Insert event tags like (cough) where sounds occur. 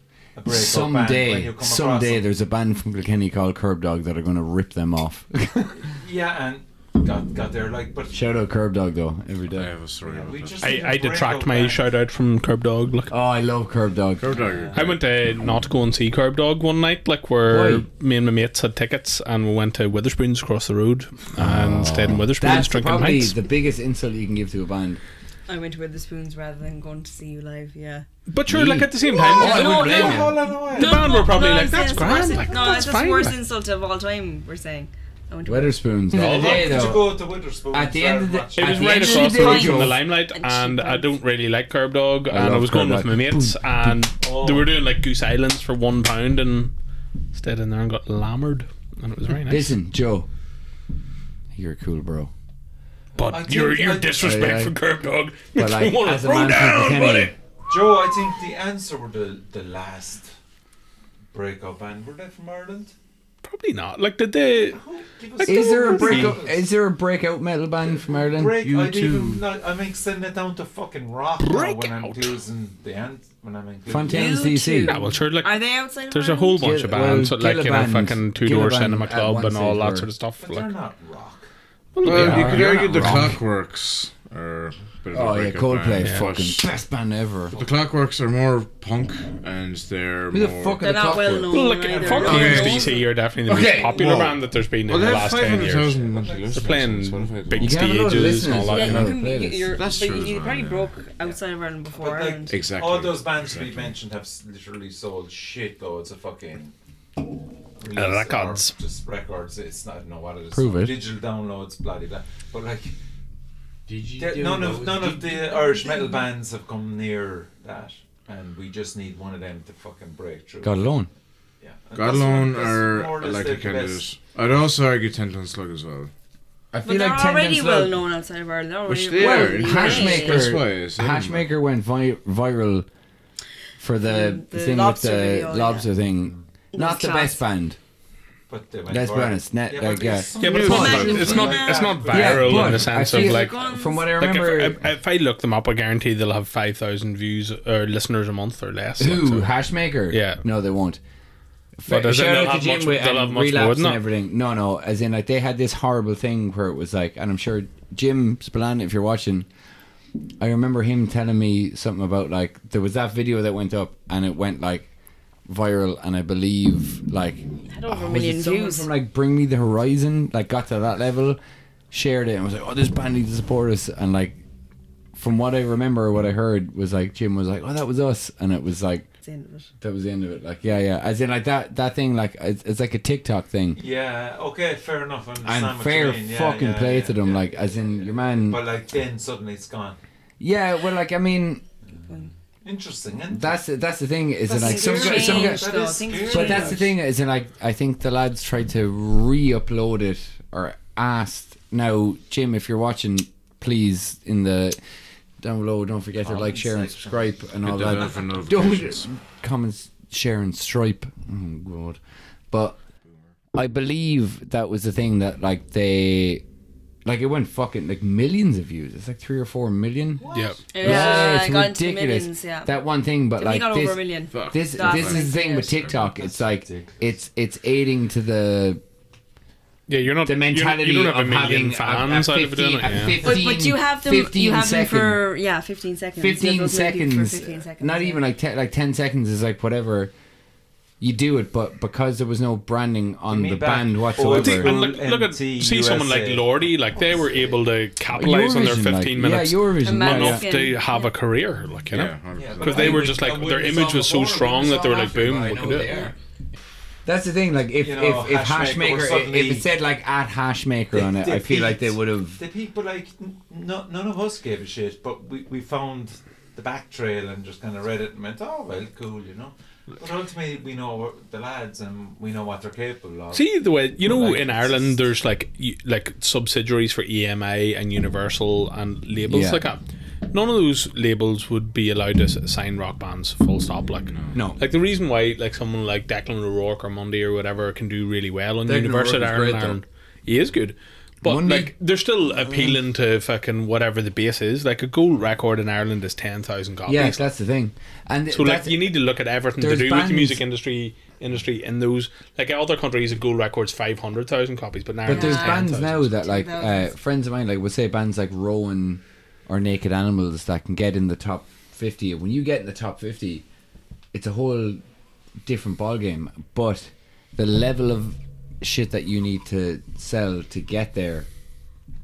A breakup band when you Someday, come across someday them. there's a band from Kilkenny called Curb Dog that are going to rip (laughs) them off. Yeah, and God, God, they're like, but Shout out Curb Dog though every I day. have a story about we that. just I, need a I detract breakup my band. shout out from Curb Dog. Like, Oh, I love Curb Dog. Curb Dog. I went to not go and see Curb Dog one night, like where Why? me and my mates had tickets, and we went to Witherspoon's across the road uh, and stayed in Witherspoon's Oh, That's drinking probably pints. the biggest insult you can give to a band. I went to Witherspoons rather than going to see you live. Yeah. But sure, like at the same Oh, I time, wouldn't no, blame no, you. Hold on a while. The band were probably like, I'm saying "That's it's the worst grand, in- like, no, that's that's, fine, the worst like." insult of all time. We're saying. I went to (laughs) Weatherspoons. Oh, The other How day, could you though, go to Witherspoon At the end of the- and it start At was the right end of across the the day, road from the Joe- limelight, And and cheap I bands. don't really like Curb Dog, and I love was going Curb with Dog. my mates, and Oh. they were doing like Goose Islands for one pound, and stayed in there and got lammered, and it was very nice. listen, Joe, you're cool, bro. But I think- your your I- disrespect I- I- for Curb Dog But makes like, me want as to a throw man from down, buddy. Kilkenny, Joe, I think the answer were the, the last breakup band. Were they from Ireland? Probably not. Like, did they? Who- give us- is there a give us- breakup? Is there a breakout metal band from Ireland? break? you I'd even two, not, I make send it down to fucking rock now when I'm Breakout. closing the end. When I'm including Fontaines You DC. two. Yeah, well, sure. Like, Are they outside? of There's a Ireland? whole bunch of Gil- well, bands, like you know, Gilliband- fucking Two Door Gilliband Cinema at Club one and all stage that were- sort of stuff. But they're Like, not rock. Well, you could You're argue not the wrong. Clockworks are a bit of Oh a yeah, breakup Coldplay, band, but fucking best band ever. The Clockworks are more punk, and they're Who the more. fuck are They're the not well Clockwork? known. well, like either. Fontaines Yeah. DC are definitely the Okay, most popular whoa. band that there's been Well, in they the have last ten years. 500,000 monthly They're listeners on playing Spotify. big You can have a lot of stages and listeners, all yeah. that. Yeah, you you know. Another can be, playlist. you're, That's like, true as You well, probably yeah. broke outside of Ireland before But Ireland. like, Exactly. all those bands we Exactly. mentioned have s- literally sold shit though. It's a fucking release Uh, records. or just records. It's not I don't know what it is. Prove it. Digital downloads, bloody blah. But like, there- none of none of the Irish metal bands have come near that, and we just need one of them to fucking break through. God alone. Yeah. And God that's- alone that's more are or less like the a best. candidate. I'd also argue Ten Ton Slug as well. I But feel they're like already Ten well known outside of Ireland. They're already Which they well are. known. Hashmaker. That's why it's Hashmaker went vi- viral for the, Mm, the thing with lobster the video, yeah. lobster thing. Not the class. best band. But they went Let's be viral. honest, net- yeah, like, but yeah. it's Yeah, but it's Well, not, like, it's not it's not viral but in I the sense feel of like. from what I Like if, remember, if, if I look them up, I guarantee they'll have five thousand views or listeners a month or less. like, who so- Hashmaker? Yeah. No, they won't. But as in Shout they'll out to have much- Janeway they'll and have much more Relapse than and that. everything. No, no. As in, like they had this horrible thing where it was like, and I'm sure Jim Spillane, if you're watching, I remember him telling me something about like there was that video that went up and it went like viral, and I believe like Had over a was it million someone views. from like Bring Me the Horizon, like got to that level, shared it, and was like, oh, this band needs to support us, and like. From what I remember, what I heard was like Jim was like, "Oh, that was us," and it was like That's the end of it. that was the end of it. Like, yeah, yeah. As in, like that that thing, like it's, it's like a TikTok thing. Yeah, okay, fair enough. I understand And what fair you mean. Yeah, fucking yeah, play yeah, to them, yeah. like as in your man. But like then suddenly it's gone. yeah, well, like I mean, Interesting, isn't that's the- that's the thing. Is it That's like some scary. guy, some guy, That though. is Things scary. change. But that's the thing. Is it like I think the lads tried to re-upload it or asked now, Jim, if you're watching, please in the down below, don't forget to like, share, and Comments subscribe, and all Hit the that. bell for notifications. don't comments share and stripe oh god but i believe that was the thing that like they like it went fucking like millions of views it's like three or four million yeah. Yeah, I got into millions, yeah. that one thing but They like got this, over a million. Fuck. this That's this is the thing with ridiculous. tiktok it's like ridiculous. it's it's aiding to the Yeah, you're not the mentality You're, you don't have of a million having fans a, a out of it, 50, don't you? a Yeah. 15 But, but you have them. You 15 have them second- for yeah, fifteen seconds. You have 15 those many people for seconds, 15 seconds, not yeah. even like te- like 10 seconds is like whatever you do it but because there was no branding on mean the back- band oh, it's- whatsoever And look, look at see MT someone like USA. Lordy, like they were able to capitalize on their Eurovision, 15 like, minutes yeah Eurovision Yeah, yeah, Imagine- enough yeah. to have a career, like you know. Yeah, 100%. Yeah, Because they I were would- just like I their wouldn't image saw was before, I so wouldn't strong that they were like, saw boom, after, we but I can know do it. they are. That's the thing. Like if You know, if, if Hashmaker Hashmaker, was if suddenly- it said like at Hashmaker They- on it, they I feel like they peaked. would have. The people like n- no, none of us gave a shit, but we, we found the back trail and just kind of read it and went, oh well, cool, you know. But ultimately, we know what- the lads and we know what they're capable of. See the way you know Like, in it's- Ireland there's like y- like subsidiaries for EMI and Universal and labels Yeah. like that. None of those labels would be allowed to s- sign rock bands. Full stop. Like No. Like the reason why like someone like Declan O'Rourke or Monday or whatever can do really well on Declan O'Rourke is Universal Ireland, great, though. Ireland. He is good. But Mundy- like they're still appealing to fucking whatever the base is. Like a gold record in Ireland is ten thousand copies. Yeah, that's the thing. And So like that's, you need to look at everything to there's do with bands- the music industry industry in those like other countries a gold record's five hundred thousand copies, but now but there's Yeah. bands now that like uh, 10,000. friends of mine like would say bands like Rowan or Naked Animals that can get in the top fifty. When you get in the top fifty, it's a whole different ballgame. But the level of shit that you need to sell to get there,